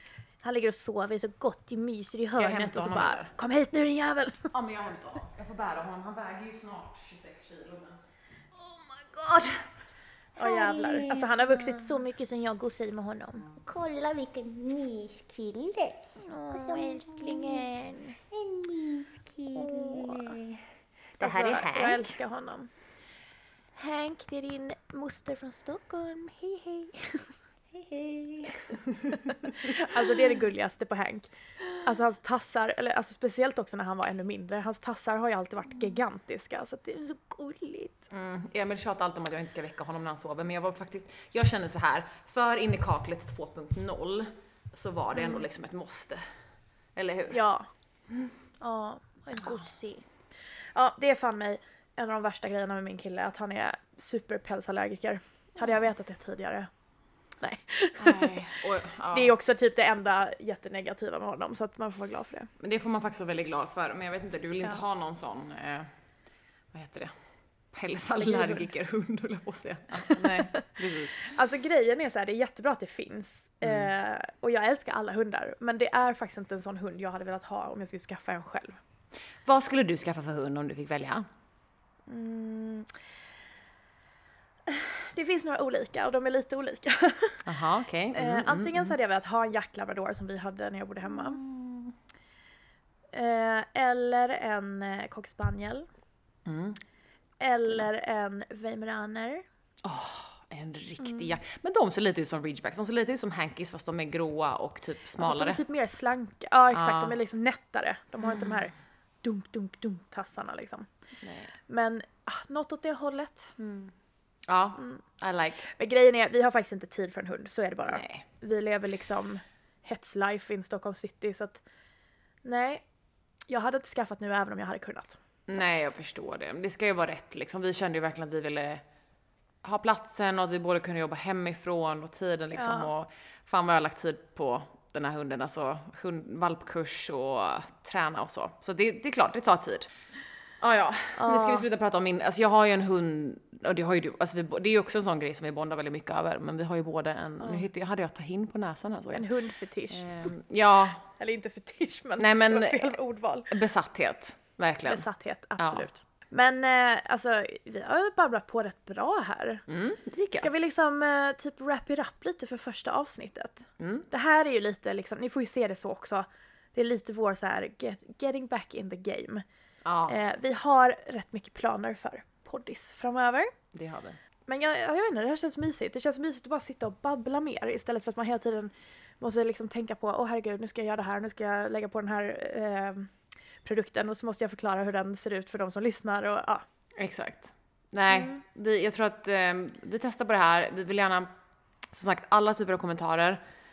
Han ligger och sover så gott i mys i hörnet och så bara eller? Kom hit nu din jävel! Ja, men jag hämtar honom. Jag får bära honom. Han väger ju snart 26 kilo. Men... God. Åh jävlar. Alltså han har vuxit så mycket sen jag gosade med honom. Kolla vilken myskille. Åh älsklingen. En myskille. Det här är alltså, Hank. Jag älskar honom. Hank, det är din moster från Stockholm. Hej hej. Hej, hej. Alltså det är det gulligaste på Hank. Alltså hans tassar, eller alltså speciellt också när han var ännu mindre, hans tassar har ju alltid varit gigantiska så det är så gulligt. Mm, Emil tjatar alltid om att jag inte ska väcka honom när han sover, men jag var faktiskt, jag känner så här, för in i kaklet 2.0 så var det ändå liksom ett måste. Eller hur? Ja. Ja, en gosig. Ja, det är fan mig en av de värsta grejerna med min kille, att han är superpälsallergiker. Hade jag vetat det tidigare. Nej. Nej. Och, ja. Det är också typ det enda jättenegativa med honom så att man får vara glad för det. Men det får man faktiskt vara väldigt glad för. Men jag vet inte, du vill inte Ja. ha någon sån, eh, vad heter det? Pälsallergikerhund höll jag på att säga. Ja, nej, precis. Alltså grejen är så här, det är jättebra att det finns. Eh, och jag älskar alla hundar. Men det är faktiskt inte en sån hund jag hade velat ha om jag skulle skaffa en själv. Vad skulle du skaffa för hund om du fick välja? Mm. Det finns några olika och de är lite olika. Jaha, okej. Mm, Eh, mm, antingen så hade jag velat ha en jacklabrador som vi hade när jag bodde hemma. Eh, eller en eh, cockspaniel. Mm. Eller en weimaraner. En riktig jack. Men de ser lite ut som ridgebacks, de ser lite ut som hankies fast de är gråa och typ Fast de smalare. är typ mer slanka. Ja exakt, Ja. de är liksom nättare. De har inte de här dunk dunk dunk tassarna liksom. Nej. Men ah, något åt det hållet. Ja, Mm. I like. Men grejen är, vi har faktiskt inte tid för en hund, så är det bara. Nej. Vi lever liksom hetslife in Stockholm city så att nej. Jag hade inte skaffat nu även om jag hade kunnat. Nej, jag förstår det. Det ska ju vara rätt liksom. Vi kände ju verkligen att vi ville ha platsen och att vi både kunde jobba hemifrån och tiden liksom. Ja. Och fan vad jag har lagt tid på den här hunden, alltså hund, valpkurs och träna och så. Så det, det är klart, det tar tid. Ah, ja, nu ska vi Ja. sluta prata om min, alltså jag har ju en hund, och det har ju du, alltså vi, det är ju också en sån grej som vi bondar väldigt mycket över, men vi har ju både en, nu hittade jag, hade jag tahin på näsan här så En jag. hundfetisch. Ehm, ja, Eller inte fetisch men, Nej, men- det var fel ordval. besatthet, verkligen. Besatthet, absolut. Men eh, alltså vi har ju babblat på rätt bra här. Mm, Ska vi liksom eh, typ wrap it up lite för första avsnittet? Mm. Det här är ju lite liksom, ni får ju se det så också. Det är lite vår så här get, getting back in the game. Ja, Eh, vi har rätt mycket planer för poddis framöver. det har vi. Men jag, jag vet inte, det här känns mysigt. Det känns mysigt att bara sitta och babbla mer istället för att man hela tiden måste liksom tänka på åh herregud, nu ska jag göra det här, nu ska jag lägga på den här eh, produkten och så måste jag förklara hur den ser ut för de som lyssnar och ja. Exakt. Nej, Mm. vi, jag tror att eh, vi testar på det här. Vi vill gärna, som sagt, alla typer av kommentarer.